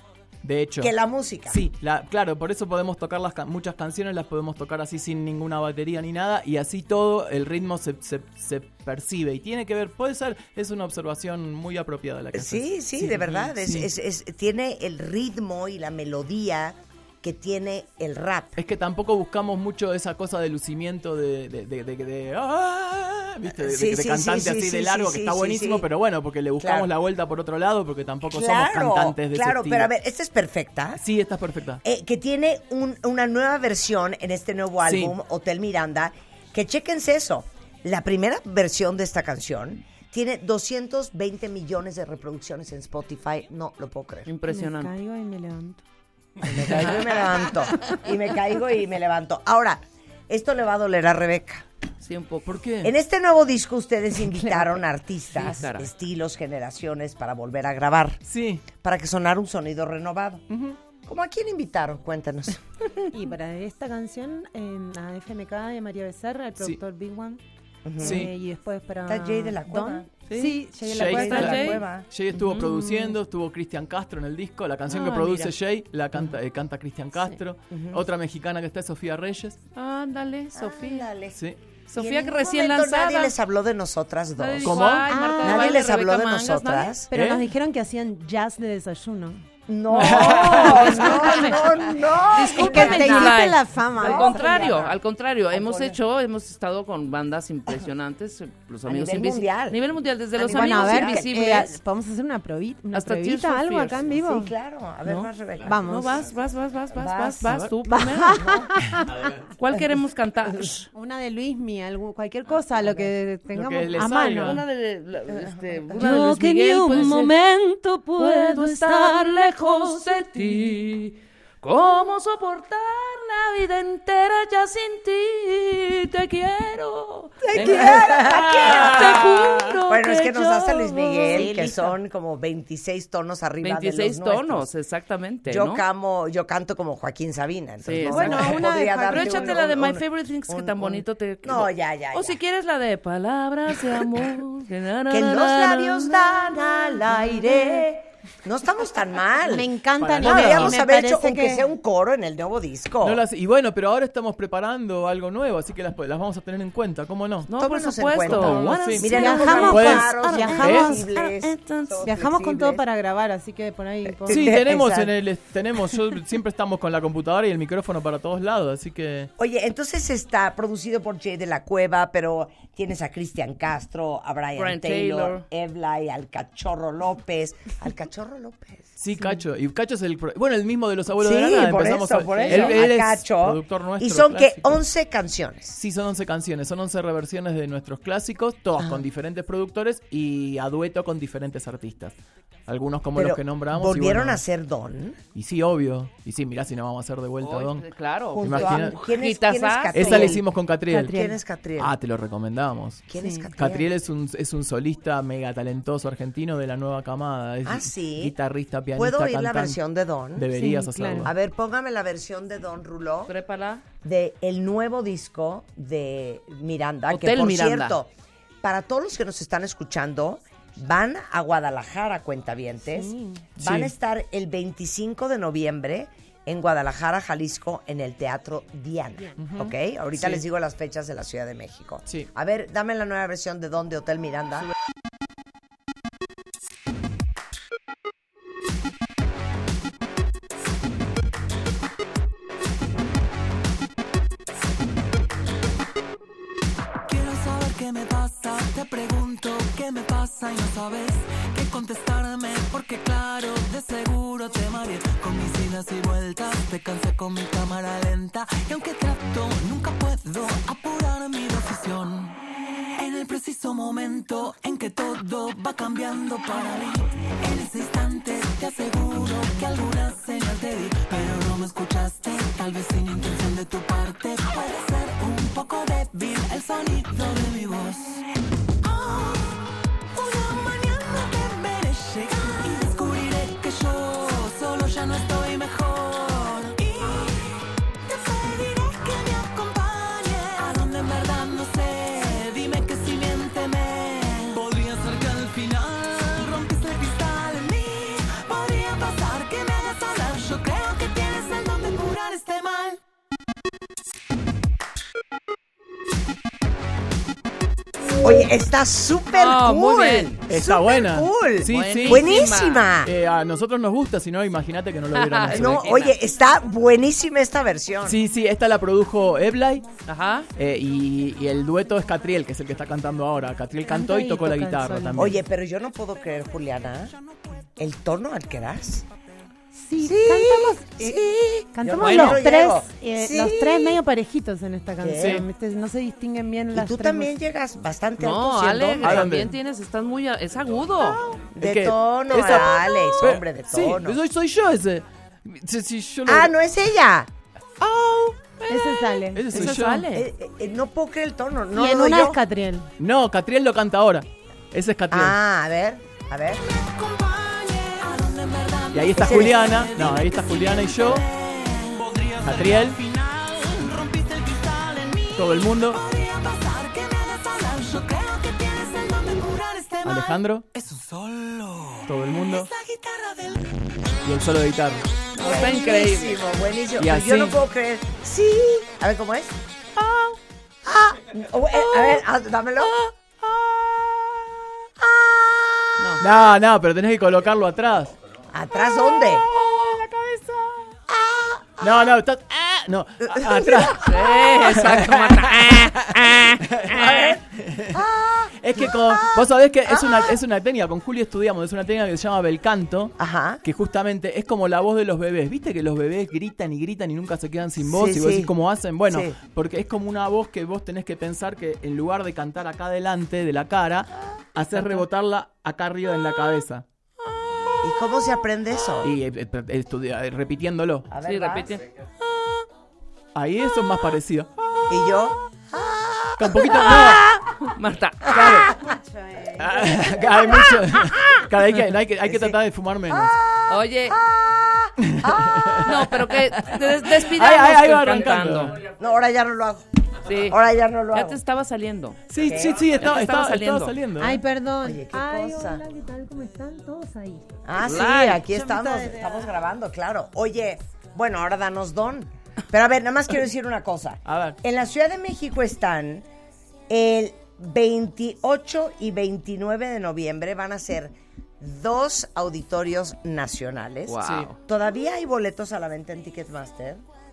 de hecho. que la música. Sí, la- claro, por eso podemos tocar las can- muchas canciones, las podemos tocar así sin ninguna batería ni nada, y así todo el ritmo se, se- se percibe. Y tiene que ver, puede ser, es una observación muy apropiada la que Sí, haces. sí, de verdad. Es, sí. es- es- tiene el ritmo y la melodía que tiene el rap. Es que tampoco buscamos mucho esa cosa de lucimiento de, de, de, de- de- ¡ah! ¿viste? De- de- Sí, de sí, cantante sí, así sí, de sí, largo, sí, que está sí, buenísimo, sí. pero bueno, porque le buscamos Claro. la vuelta por otro lado, porque tampoco Claro, somos cantantes de claro, ese pero a estilo. ver, esta es perfecta. Sí, estás perfecta. Eh, que tiene un- una nueva versión en este nuevo Sí. álbum, Hotel Miranda, que chequense eso. La primera versión de esta canción Tiene 220 millones de reproducciones en Spotify. No lo puedo creer. Me Impresionante. caigo y me levanto. Me caigo y me levanto. Y me caigo y me levanto. Ahora, esto le va a doler a Rebeca. Sí, un poco. ¿Por qué? En este nuevo disco ustedes invitaron a artistas, Sí, caray. estilos, generaciones para volver a grabar, Sí. para que sonara un sonido renovado. ¿Cómo a quién invitaron? Cuéntanos. Y para esta canción, eh, a FMK de María Becerra, el Sí. productor Big One. Sí. Eh, y después para. Está Jay de la Cueva. Don. Sí. Sí, Jay de la Jay Cueva. está- Jay. Jay estuvo produciendo, estuvo Cristian Castro en el disco, la canción que Ah, produce mira. Jay la canta, eh, canta Cristian Castro, otra mexicana que está es Sofía Reyes, Ándale, Sofía. Ándale. sí. Sofía Y en que ningún recién momento lanzada. Nadie les habló de nosotras dos. Nadie dijo, ¿Cómo? "Ay, Marta de Ah, Nadie Baile, les habló Rebeca de Mangas", nosotras. Pero ¿Eh? nos dijeron que hacían jazz de desayuno. No, no, no, no. Discúlpame, Porque te- no. hiciste Nadie. la fama, ¿eh? Al ¿no? contrario, al contrario. Al Hemos contrario. hecho, hemos estado con bandas impresionantes. eh, Los A amigos nivel Invis- mundial. A nivel mundial, desde A los nivel Bueno, a amigos ver, invisibles. eh, podemos hacer una, probi- una Hasta Tears probita, for algo Fears. acá en vivo. Sí, claro. A ver, No. más Rebeca. Vamos. No, vas, vas, vas, vas, vas, vas, Vas. vas, tú primero. ¿Cuál queremos cantar? Una de Luismi, algo, cualquier cosa, lo que tengamos que le a mano. salga. Una de, la- este, una de Yo Luis que ni Miguel, puede un ser. momento Puedo puedo estar estar lejos de ti. ¿Cómo soportar la vida entera ya sin ti? Te quiero. Te quiero. Te juro. Bueno, es que nos yo- hace Luis Miguel, que son como 26 tonos arriba de 26 los tonos, nuestros. exactamente. Yo, ¿no? camo- yo canto como Joaquín Sabina. entonces Sí, no- bueno, no una de podría Juan- darle Pero un- échate la de un- My un- Favorite Things que un- tan un- bonito te. No, ya, ya. O ya. si quieres la de palabras de amor. que na, na, Que na, los na, labios na, dan na, al aire. No estamos tan mal. Me encanta Para el nada. video, Deberíamos me haber hecho parece aunque que- sea un coro en el nuevo disco. No las- y bueno, pero ahora estamos preparando algo nuevo, así que las, las vamos a tener en cuenta, ¿cómo no? No, por Tómenos en supuesto. cuenta. Wanna Sí. see Miren, you. Viajamos Pues, con- caros, viajamos- flexibles, todos Viajamos con flexibles. todo para grabar, así que por ahí. podemos- Sí, Exacto. tenemos en el tenemos, yo- siempre estamos con la computadora y el micrófono para todos lados, así que Oye, entonces está producido por Jay de la Cueva, pero tienes a Cristian Castro, a Brian, Brian Taylor, Taylor. Eblay, al Cachorro López. Al Cachorro López. Sí, Cacho. Y Cacho es el. pro- Bueno, el mismo de los abuelos de la sí, nada. por empezamos eso, a- por él- eso. Él, a es Cacho. productor nuestro. y son que clásico. 11 canciones. Sí, son 11 canciones, son 11 reversiones de nuestros clásicos, todas con diferentes productores y a dueto con diferentes artistas. Algunos como Pero los que nombramos. y Volvieron bueno, a ser Don. Y sí, obvio. Y sí, mirá si no vamos a hacer de vuelta, Don. Oy, Claro. Junto Imagina- a- ¿Quién es, quién es Hitazazo. Catriel? Esa la hicimos con Catriel. Catriel. ¿Quién es Catriel? Ah, te lo recomendamos. ¿Quién es Catriel? Catriel es un, es un solista mega talentoso argentino de la nueva camada. Es Ah, sí. Guitarrista, pianista, ¿Puedo oír la cantante. versión de Don? Deberías Sí, hacerlo. claro. A ver, póngame la versión de Don Ruló Trépala. de el nuevo disco de Miranda. que Hotel por Miranda. cierto, para todos los que nos están escuchando, van a Guadalajara, cuentavientes. Van Sí. a estar el 25 de noviembre en Guadalajara, Jalisco, en el Teatro Diana. ¿Ok? Ahorita Sí. les digo las fechas de la Ciudad de México. Sí. A ver, dame la nueva versión de Don de Hotel Miranda. Quiero saber qué me pasa, te pregunto qué me pasa y no sabes qué contestarme porque claro, de seguro te mareé con mis idas y vueltas, te cansé con mi cámara lenta y aunque trato, nunca puedo apurar mi decisión. En el preciso momento en que todo va cambiando para mí. En ese instante te aseguro que alguna señal te di, pero no me escuchaste, tal vez sin intención de tu parte. Puede ser un poco débil el sonido de mi voz. Oh, una mañana te veré llegar y descubriré que yo solo ya no estoy mejor. Y te pediré que me acompañes A donde en verdad no sé Dime que si miénteme Podría ser que al final Rompiste el cristal en mí Podría pasar que me hagas hablar Yo creo que tienes el don de curar este mal Oye, está súper No, cool. muy bien. Ah, Está Súper buena. cool. Sí, sí. Buenísima. Eh, a nosotros nos gusta, si no, imagínate que no lo hubiéramos hecho. No, oye, está buenísima esta versión. Sí, sí, esta la produjo Eblay Ajá. eh, y, y el dueto es Catriel, que es el que está cantando ahora. Catriel cantó y tocó la guitarra también. Oye, pero yo no puedo creer, Juliana, el tono al que das. Sí, Sí, cantamos, sí. eh, cantamos Bueno. los Yo tres, llego. eh, Sí. los tres medio parejitos en esta canción. Sí. ¿viste? No se distinguen bien Y las tú tres también voces. llegas bastante No, alto siendo Ale, hombre. Alan, también de- tienes, estás muy, a- es agudo. De Es que tono, esa- Alex, Pero- hombre, de sí, tono. soy, soy yo ese. Si, si yo lo- Ah, no es ella. Au, Ese sale. ese soy Eso yo. sale. Eh, eh, no puedo creer el tono. No y en lo doy una es yo. Catriel. No, Catriel lo canta ahora. Ese es Catriel. Ah, a ver, a ver. y ahí está ese- Juliana. No, ahí está Juliana y yo. Catriel. Todo el mundo. este Alejandro. Es un solo. Todo el mundo. Y el solo de guitarra. Está increíble. Buenísimo, buenísimo. Y Pero así- Yo no puedo creer. Sí. A ver, ¿cómo es? Ah. Oh, eh, a ver, ah, dámelo. ah, No, no, pero tenés que colocarlo atrás. ¿Atrás dónde? No, no, estás. ah, no, a- atrás. Eh, exacto, Marta. Eh, Es que con, vos sabés que es una, es una técnica, con Julio estudiamos, es una técnica que se llama belcanto, Ajá. que justamente es como la voz de los bebés. ¿Viste que los bebés gritan y gritan y nunca se quedan sin voz? Sí, y vos sí. decís cómo hacen. Bueno, Sí. porque es como una voz que vos tenés que pensar que en lugar de cantar acá adelante de la cara, haces rebotarla acá arriba en la cabeza. ¿Y cómo se aprende eso? Y eh, eh, estudia- eh, repitiéndolo. A ver, Sí, vas. repite. Ahí eso es más parecido. Y yo. Con poquito. No, Marta. hay mucho. Claro, hay que, hay que, hay que tratar de fumar menos. Oye. Ah, No, pero que des- despidamos Ahí, ahí, ahí va con arrancando. cantando. No, ahora ya no lo hago. Sí. Ahora ya no lo Ya te hago. estaba saliendo. Sí, sí, sí, estaba, Ya te estaba estaba, estaba saliendo. saliendo. ¿eh? Ay, perdón. Oye, qué Ay, cosa. hola, ¿qué tal? ¿Cómo están todos ahí? Ah, sí, Live. aquí estamos. Estamos grabando, claro. Oye, bueno, ahora danos don. Pero a ver, nada más quiero decir una cosa. A ver. En la Ciudad de México están el 28 y 29 de noviembre van a ser dos auditorios nacionales. Wow. Todavía hay boletos a la venta en Ticketmaster.